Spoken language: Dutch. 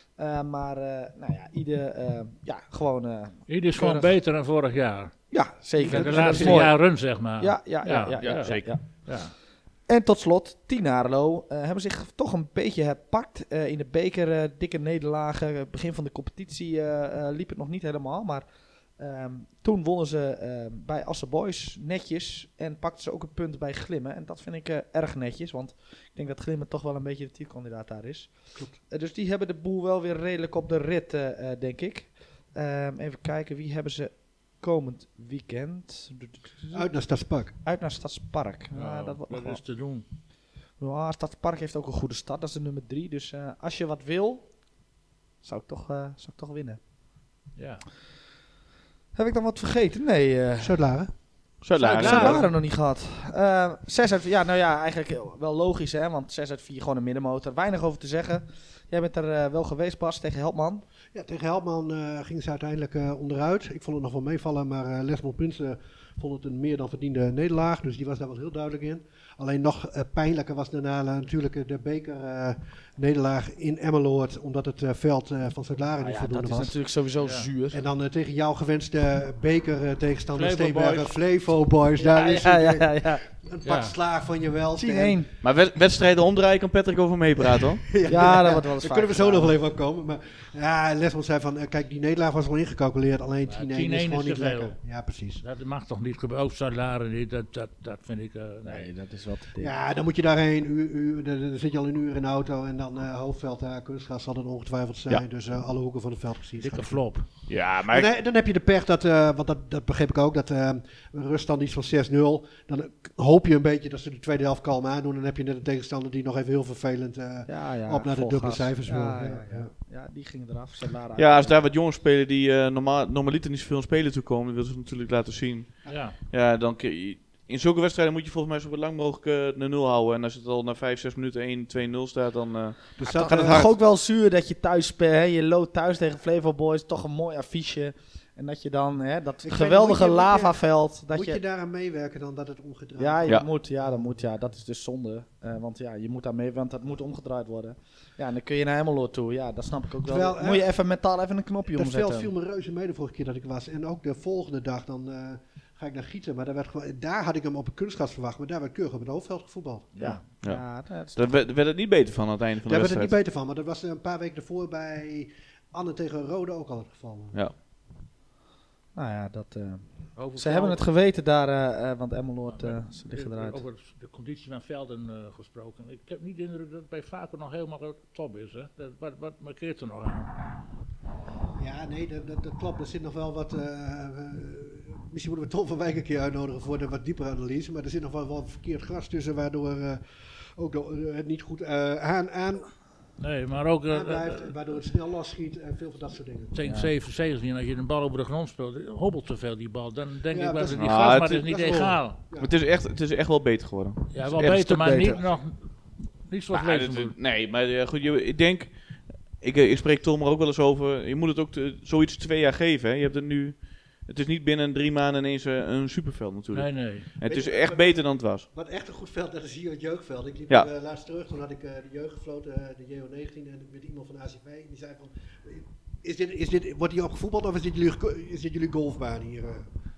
Eh, maar, eh, nou ja, ieder, eh, ja, gewoon, eh, Ieder is gewoon beter dan vorig jaar. ja, zeker. De laatste mooi. jaren, zeg maar. Ja, ja, ja, ja, Ja, ja, ja, zeker. ja. En tot slot, Tinarlo eh hebben zich toch een beetje herpakt. Eh, in de beker eh, dikke nederlagen. Begin van de competitie liep het nog niet helemaal. Maar ehm, toen wonnen ze bij Asse Boys netjes. En pakten ze ook een punt bij Glimmen. En dat vind ik erg netjes. Want ik denk dat Glimmen toch wel een beetje de titelkandidaat daar is. Klopt. Dus die hebben de boel wel weer redelijk op de rit, denk ik. Ehm, even kijken, wie hebben ze komend weekend? Uit naar Stadspark. Uit naar Stadspark. Ja, Nou, dat wel. is te doen. Ja, Stadspark heeft ook een goede start. Dat is de nummer drie. Dus eh, als je wat wil, zou ik toch, eh, zou ik toch winnen. Ja. Heb ik dan wat vergeten? Nee, eh Zuid-Laren. Ze waren nog niet gehad. Eh, zes uit, ja, nou ja, eigenlijk wel logisch, hè? Want 6 uit 4 gewoon een middenmotor. Weinig over te zeggen. Jij bent er eh, wel geweest, Bas, tegen Helpman. Ja, tegen Helpman eh gingen ze uiteindelijk eh, onderuit. Ik vond het nog wel meevallen, maar eh Lesmond Prinsen vond het een meer dan verdiende nederlaag. Dus die was daar wel heel duidelijk in. Alleen nog eh, pijnlijker was daarna eh, natuurlijk eh, de beker eh, nederlaag in Emmeloord. Omdat het eh, veld eh, van Zuid-Laren Nou niet ja, voldoende dat is was. natuurlijk sowieso Ja. zuur. En dan tegen jouw gewenste beker eh, tegenstander Steenbergen, Boys. Flevo Boys. Ja, Daar is ja, het, ja, ja, ja. een Ja. pak slaag van je wel. 10-1. Maar wed- wedstrijden omdraaien kan Patrick over meepraten hoor. Ja, dat wordt wel eens Daar kunnen we zo nog wel even op komen. Maar ja, Lesmond zei van, kijk, die nederlaag was wel ingecalculeerd. Alleen 10-1 Ja, 10-1 is gewoon niet lekker. Ja, precies. Dat mag toch niet gebeuren. Ook Zuid-Laren niet. Dat, dat, dat vind ik... eh, nee. dat is te. Ja, dan moet je daarheen. U, u, dan dan zit je al een uur in de auto. En dan eh hoofdveld daar, kunstgras zal het ongetwijfeld zijn. Ja. Dus eh, alle hoeken van het veld gezien. Dikke flop. Ja, maar eh, dan heb je de pech dat, eh, want dat, dat begreep ik ook, dat eh een ruststand iets van 6-0. Dan hoop je een beetje dat ze de tweede helft kalm aandoen. Dan heb je net een tegenstander die nog even heel vervelend... eh, Ja, ja, Op naar de dubbele gas. cijfers wil. Ja, Ja, ja, ja. ja. Ja, die gingen eraf. Ja, als daar wat jongens spelen die eh, normaal, normaliter niet zoveel spelen toe komen, dat willen ze natuurlijk laten zien. Ja. Ja, dan kun je, in zulke wedstrijden moet je volgens mij zo lang mogelijk eh, de nul houden. En als het al na 5, 6 minuten 1, 2-0 staat, dan... eh, dus Dat dat, gaat eh, het toch ook wel zuur dat je thuis speelt. hè, Je loopt thuis tegen Flevo Boys. Toch een mooi affiche. En dat je dan hè, dat Ik geweldige lavaveld. Dat moet je, je, daaraan meewerken dan dat het omgedraaid ja, je Ja. moet. Ja, dat moet. Ja, dat is dus zonde. Eh, want ja, je moet daar mee, want dat moet omgedraaid worden. Ja, en dan kun je naar Emmeloord toe. Ja, dat snap ik ook wel. Terwijl, moet je even mentaal even een knopje Dat omzetten. veld viel me reuze mee de vorige keer dat ik was. En ook de volgende dag dan eh, ga ga ik naar Gieten. Maar daar, werd gewoon, daar had ik hem op een kunstgras verwacht. Maar daar werd keurig op het hoofdveld gevoetbald. Ja, Ja. ja. dat is Daar werd, werd het niet beter van aan het einde van de Daar werd het wedstrijd. niet beter van. Maar dat was een paar weken ervoor bij Anne tegen Rode ook al het geval. Ja. Nou ja, dat, eh, Over ze hebben het geweten daar, eh, eh, want Emmeloord, eh, ze liggen Over- eruit. Over de conditie van velden eh, gesproken. Ik heb niet de indruk dat het bij Vaco nog helemaal top is. Hè? Dat, wat, wat markeert er nog aan? Ja, nee, dat, dat, dat klopt. Er zit nog wel wat. Eh, eh, misschien moeten we Tom van Wijk een keer uitnodigen voor de wat diepere analyse. Maar er zit nog wel wat verkeerd gras tussen, waardoor eh, ook de- het niet goed eh, aan, aan, Nee, maar ook eh, blijft. eh, waardoor het snel losschiet en veel van dat soort dingen. tegen Ja. 7 17 als je een bal over de grond speelt, hobbelt te veel die bal. Dan denk Ja, ik wel dat dat is- die Ah, gas, het maar is- het is niet dat is wel- egaal. Ja. Maar het is, echt, het is echt wel beter geworden. Ja, Het wel een beter, maar beter. niet nog niet zoals moet. nee, maar eh, goed, je, ik denk... Ik, eh, ik spreek Tom er ook wel eens over. Je moet het ook te- zoiets twee jaar geven. Hè. Je hebt het nu... Het is niet binnen drie maanden ineens eh, een superveld natuurlijk. Nee, nee. En het is echt beter dan het was. Wat echt een goed veld, dat is hier het jeugdveld. Ik liep Ja. er, eh, laatst terug, toen had ik eh, de jeugd gefloten, de JO19, en met iemand van ACV. En die zei van, is dit, is dit, wordt hier op gevoetbald of is dit jullie, is dit jullie golfbaan hier? eh?